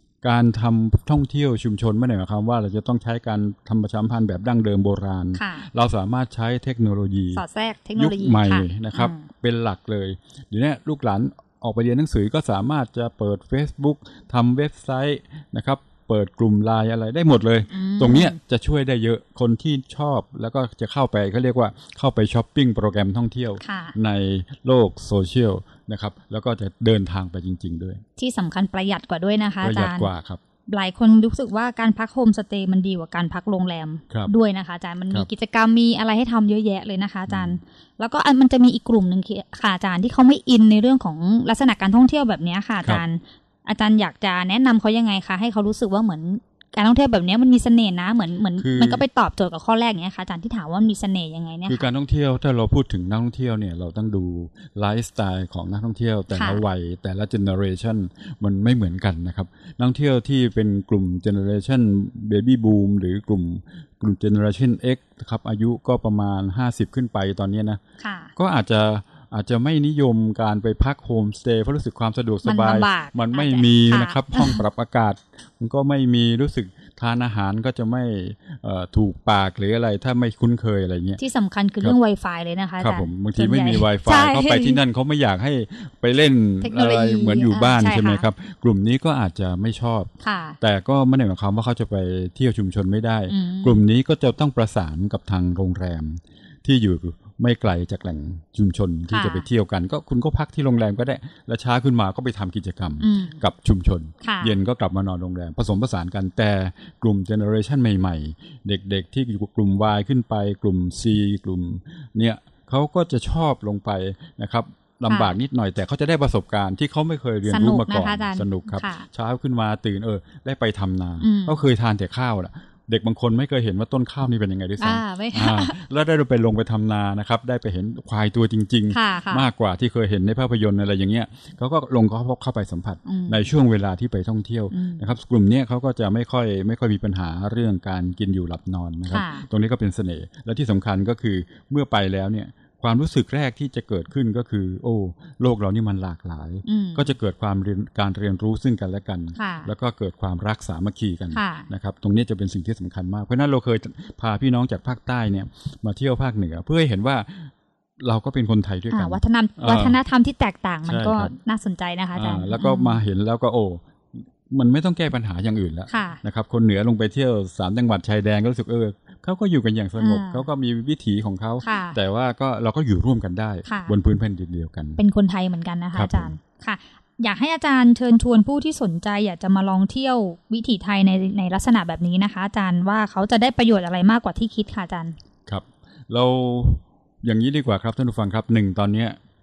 การทำท่องเที่ยวชุมชนไม่ได้หมายความว่าเราจะต้องใช้การทำประชาสัมพันธ์แบบดั้งเดิมโบราณ ค่ะ เราสามารถใช้เทคโนโลยี สอดแทรกเทคโน ยุค โลยี ใหม่ ค่ะ นะครับ อืม เป็นหลักเลยเดี๋ยวนี้ลูกหลานออกไปเรียนหนังสือก็สามารถจะเปิด Facebook ทำเว็บไซต์นะครับ เปิดกลุ่มไลน์อะไรได้หมดเลย อืม ตรงเนี้ยจะช่วยได้เยอะคนที่ชอบแล้วก็จะเข้าไปเขาเรียกว่าเข้าไปช้อปปิ้งโปรแกรมท่องเที่ยว ค่ะ ในโลกโซเชียลนะครับแล้วก็จะเดินทางไปจริง ๆ ด้วย ที่สำคัญประหยัดกว่าด้วยนะคะ ป อา ระหยั จา ด รย์ กว่าครับ หลายคนรู้สึกว่าการพักโฮมสเตย์มันดีกว่าการพักโรงแรม ครับ ด้วยนะคะอาจารย์มันมี ครับ กิจกรรมมีอะไรให้ทำเยอะแยะเลยนะคะอาจารย์ แล้วก็อันมันจะมีอีกกลุ่มหนึ่งคือค่ะอาจารย์ที่เขาไม่อินในเรื่องของลักษณะการท่องเที่ยวแบบเนี้ยค่ะอา ครับ จารย์ อาจารย์อยากจะแนะนำเขายังไงคะให้เขารู้สึกว่าเหมือนการท่องเที่ยวแบบเนี้ยมันมีเสน่ห์นะเหมือนเหมือนมันก็ไปตอบโจทย์กับข้อแรกเนี้ยค่ะอาจารย์ที่ถามว่ามันมีเสน่ห์ยังไงเนี่ย คือ ค่ะ การท่องเที่ยวถ้าเราพูดถึงนักท่องเที่ยวเนี่ยเราต้องดูไลฟ์สไตล์ของนักท่องเที่ยว แต่ละ ค่ะ วัยแต่ละเจเนอเรชันมันไม่เหมือนกันนะครับนักท่องเที่ยวที่เป็นกลุ่มเจเนอเรชันเบบี้บูมหรือกลุ่มกลุ่มเจเนอเรชัน X ครับอายุก็ประมาณ 50 ขึ้นไปตอนเนี้ยนะ ค่ะ ก็อาจจะอาจจะไม่นิยมการไปพักโฮมสเตย์เพราะรู้สึกความสะดวกสบาย มันลำบาก มันไม่ อาจจะ มี ค่ะ นะครับ ห้องปรับอากาศ มันก็ไม่มีรู้สึกทานอาหารก็จะไม่เอ่อถูกปากหรืออะไรถ้าไม่คุ้นเคยอะไรเงี้ย ที่สำคัญคือ ครับ เรื่อง Wi-Fi เลยนะคะอา ครัจารบย์ ผมบางที ส่วน ไม่ ใหญ่ มี ใช่ Wi-Fi เข้าไปที่นั่นเขาไม่อยากให้ไปเล่น เทคโน อะ โล ไร ยี เหมือนอยู่บ้าน อ่าใช่ ใช่ไหม ค่ะ ครับ กลุ่มนี้ก็อาจจะไม่ชอบ ค่ะ แต่ก็ไม่ได้หมายความว่าเขาจะไปเที่ยวชุมชนไม่ได้ อืม กลุ่มนี้ก็จะต้องประสานกับทางโรงแรม ที่อยู่ไม่ไกลจากแหล่งชุมชนที่จะไปเที่ยวกัน ก็คุณก็พักที่โรงแรมก็ได้ และเช้าขึ้นมาก็ไปทำกิจกรรม อืม กับชุมชน ค่ะ เย็นก็กลับมานอนโรงแรมผสมผสานกันแต่กลุ่มเจเนอเรชันใหม่ๆ เด็กๆที่อยู่กลุ่ม Y ขึ้นไป กลุ่ม C กลุ่มเนี่ยเขาก็จะชอบลงไปนะครับลำบากนิดหน่อยแต่เขาจะได้ประสบการณ์ที่เขาไม่เคยเรียนรู้มาก่อน สนุกนะคะอาจารย์ สนุกครับ ค่ะ เช้าขึ้นมาตื่นเออ ได้ไปทำนา อืม เขาเคยทานแต่ข้าวแหละเด็กบางคนไม่เคยเห็นว่าต้นข้าวนี่เป็นยังไงด้วยซ้ อ่าไม่ ำ ค่ะ อ่าแล้วได้ไปลงไปทำนานะครับ ได้ไปเห็นควายตัวจริง ๆ ค่ะค่ะ มากกว่าที่เคยเห็นในภาพยนตร์อะไรอย่างเงี้ยเขาก็ลงเข้าเข้าไปสัมผัส อืม ในช่วงเวลาที่ไปท่องเที่ยว อืม นะครับ กลุ่มเนี้ยเขาก็จะไม่ค่อยไม่ค่อยมีปัญหาเรื่องการกินอยู่หลับนอนนะครับ ค่ะ ตรงนี้ก็เป็นเสน่ห์และที่สำคัญก็คือเมื่อไปแล้วเนี่ยความรู้สึกแรกที่จะเกิดขึ้นก็คือ โอ้ โลกเรานี่มันหลากหลาย อืม ก็จะเกิดความเรียนการเรียนรู้ซึ่งกันและกัน ค่ะ แล้วก็เกิดความรักสามัคคีกัน ค่ะ นะครับ ตรงนี้จะเป็นสิ่งที่สำคัญมาก เพราะฉะนั้นเราเคยพาพี่น้องจากภาคใต้เนี่ยมาเที่ยวภาคเหนือ เพื่อให้เห็นว่าเราก็เป็นคนไทยด้วยกั อ่าน วัฒนธรรม อ่า วัฒนธรรมที่แตกต่างมัน ใช่ ก็ ครับ น่าสนใจนะคะอาจารย์ อ่าแล้วก็มาเห็นแล้วก็โอ้มันไม่ต้องแก้ปัญหาอย่างอื่นแล้ว ค่ะ นะครับ คนเหนือลงไปเที่ยวสามจังหวัดชายแดนก็รู้สึกเออเขาก็อยู่กันอย่างสงบ อ่า เขาก็มีวิถีของเขา ค่ะ แต่ว่าก็เราก็อยู่ร่วมกันได้ ค่ะ บนพื้นแผ่นดินเดียวกัน เป็นคนไทยเหมือนกันนะคะ ครับ อาจารย์ค่ะ อยากให้อาจารย์เชิญชวนผู้ที่สนใจ อยากจะมาลองเที่ยววิถีไทยในในลักษณะแบบนี้นะคะ อาจารย์ว่าเขาจะได้ประโยชน์อะไรมากกว่าที่คิดค่ะอาจารย์ ครับเราอย่างนี้ดีกว่าครับท่านผู้ฟังครับหนึ่งตอนเนี้ย